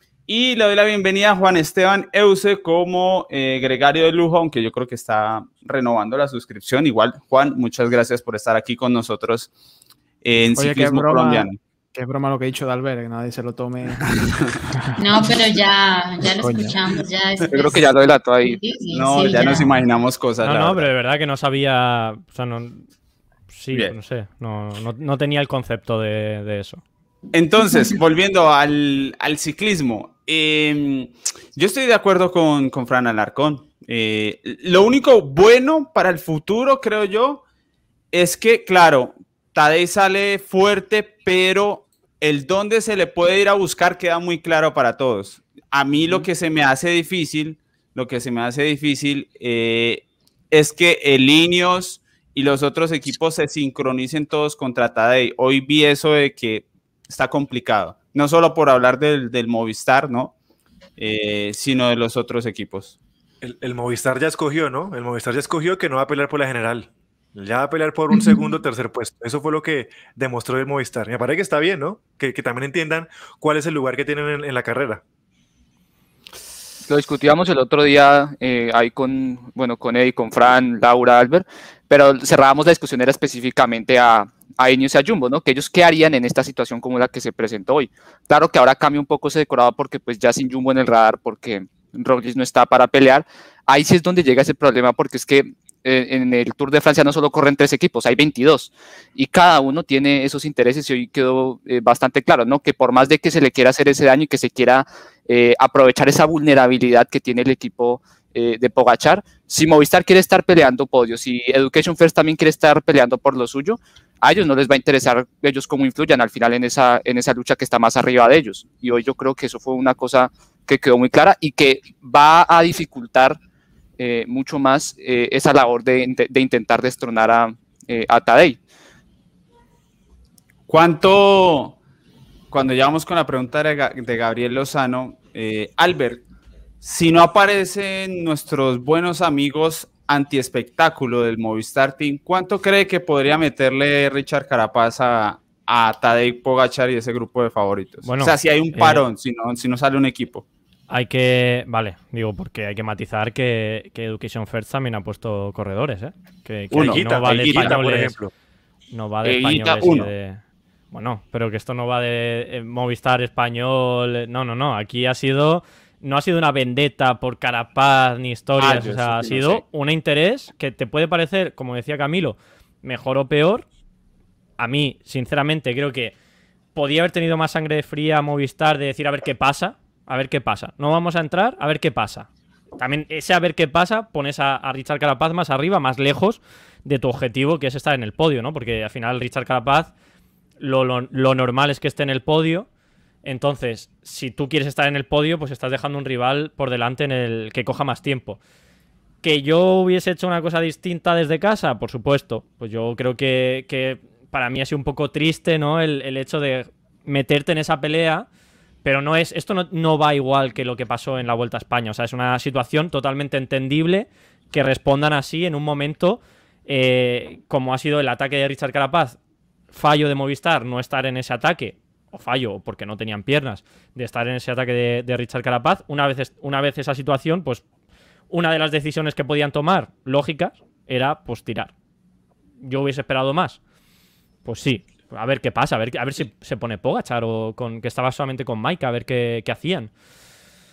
Y le doy la bienvenida a Juan Esteban Euse como eh, gregario de lujo, aunque yo creo que está renovando la suscripción. Igual, Juan, muchas gracias por estar aquí con nosotros en Ciclismo Colombiano. Qué broma lo que he dicho de Albert, que nadie se lo tome. No, pero ya, ya lo escuchamos. Ya Yo creo que ya lo delató ahí. no, ya, nos imaginamos cosas. No, no, pero de verdad que no sabía. O sea, no. Sí, no sé. No, no, tenía el concepto de, de eso. Entonces, volviendo al, al ciclismo, Em, yo estoy de acuerdo con, con Fran Alarcón. Eh, lo único bueno para el futuro, creo yo, es que, claro, Tadej sale fuerte, pero el dónde se le puede ir a buscar queda muy claro para todos. A mí lo que se me hace difícil, lo que se me hace difícil eh, es que el Ineos y los otros equipos se sincronicen todos contra Tadej. Hoy vi eso de que está complicado no solo por hablar del, del Movistar, ¿no? Eh, sino de los otros equipos. El, Movistar ya escogió, ¿no? El Movistar ya escogió que no va a pelear por la general. Ya va a pelear por un segundo o tercer puesto. Eso fue lo que demostró el Movistar. Me parece que está bien, ¿no? Que, también entiendan cuál es el lugar que tienen en, la carrera. Lo discutíamos el otro día eh, ahí con, bueno, con Eddie, con Fran, Laura, Albert, pero cerrábamos la discusión era específicamente a, a Ineos y a Jumbo, ¿no? Que ellos qué harían en esta situación como la que se presentó hoy. Claro que ahora cambia un poco ese decorado porque pues ya sin Jumbo en el radar, porque Roglic no está para pelear. Ahí sí es donde llega ese problema porque es que en el Tour de Francia no solo corren tres equipos, hay 22 y cada uno tiene esos intereses y hoy quedó eh, bastante claro, ¿no? Que por más de que se le quiera hacer ese daño y que se quiera eh, aprovechar esa vulnerabilidad que tiene el equipo de Pogachar, si Movistar quiere estar peleando podios, si Education First también quiere estar peleando por lo suyo, a ellos no les va a interesar ellos cómo influyan al final en esa, en esa lucha que está más arriba de ellos. Y hoy yo creo que eso fue una cosa que quedó muy clara y que va a dificultar eh, mucho más eh, esa labor de, intentar destronar a, eh, a Tadei. ¿Cuánto, cuando llegamos con la pregunta de, de Gabriel Lozano, Albert, si no aparecen nuestros buenos amigos antiespectáculo del Movistar Team, ¿cuánto cree que podría meterle Richard Carapaz a, a Tadej Pogachar y ese grupo de favoritos? Bueno, o sea, si hay un eh, parón, si, no, si no sale un equipo. Hay que, vale, digo, porque hay que matizar que, Education First también ha puesto corredores, ¿eh? Que, no va de españoles, por ejemplo. No va de españoles y de... Bueno, pero que esto no va de eh, Movistar español. No, no, no. Aquí ha sido no ha sido una vendetta por Carapaz ni historias, ah, o sea, ha sido un interés que te puede parecer, como decía Camilo, mejor o peor. A mí, sinceramente, creo que podía haber tenido más sangre fría Movistar de decir a ver qué pasa, a ver qué pasa. No vamos a entrar, a ver qué pasa. También ese a ver qué pasa, pones a, Richard Carapaz más arriba, más lejos de tu objetivo, que es estar en el podio, ¿no? Porque al final Richard Carapaz, lo normal es que esté en el podio entonces, si tú quieres estar en el podio, pues estás dejando un rival por delante en el que coja más tiempo. ¿Que yo hubiese hecho una cosa distinta desde casa? Por supuesto. Pues yo creo que, para mí ha sido un poco triste, ¿no? El, hecho de meterte en esa pelea. Pero no es. Esto no, va igual que lo que pasó en la Vuelta a España. O sea, es una situación totalmente entendible que respondan así en un momento. Eh, como ha sido el ataque de Richard Carapaz fallo de Movistar no estar en ese ataque, o fallo, porque no tenían piernas, de estar en ese ataque de, de Richard Carapaz. Una vez, una vez esa situación, pues una de las decisiones que podían tomar, lógicas, era pues tirar. Yo hubiese esperado más. Pues sí, a ver qué pasa, a ver, a ver si se pone Pogachar o con que estaba solamente con Mike, a ver qué, qué hacían.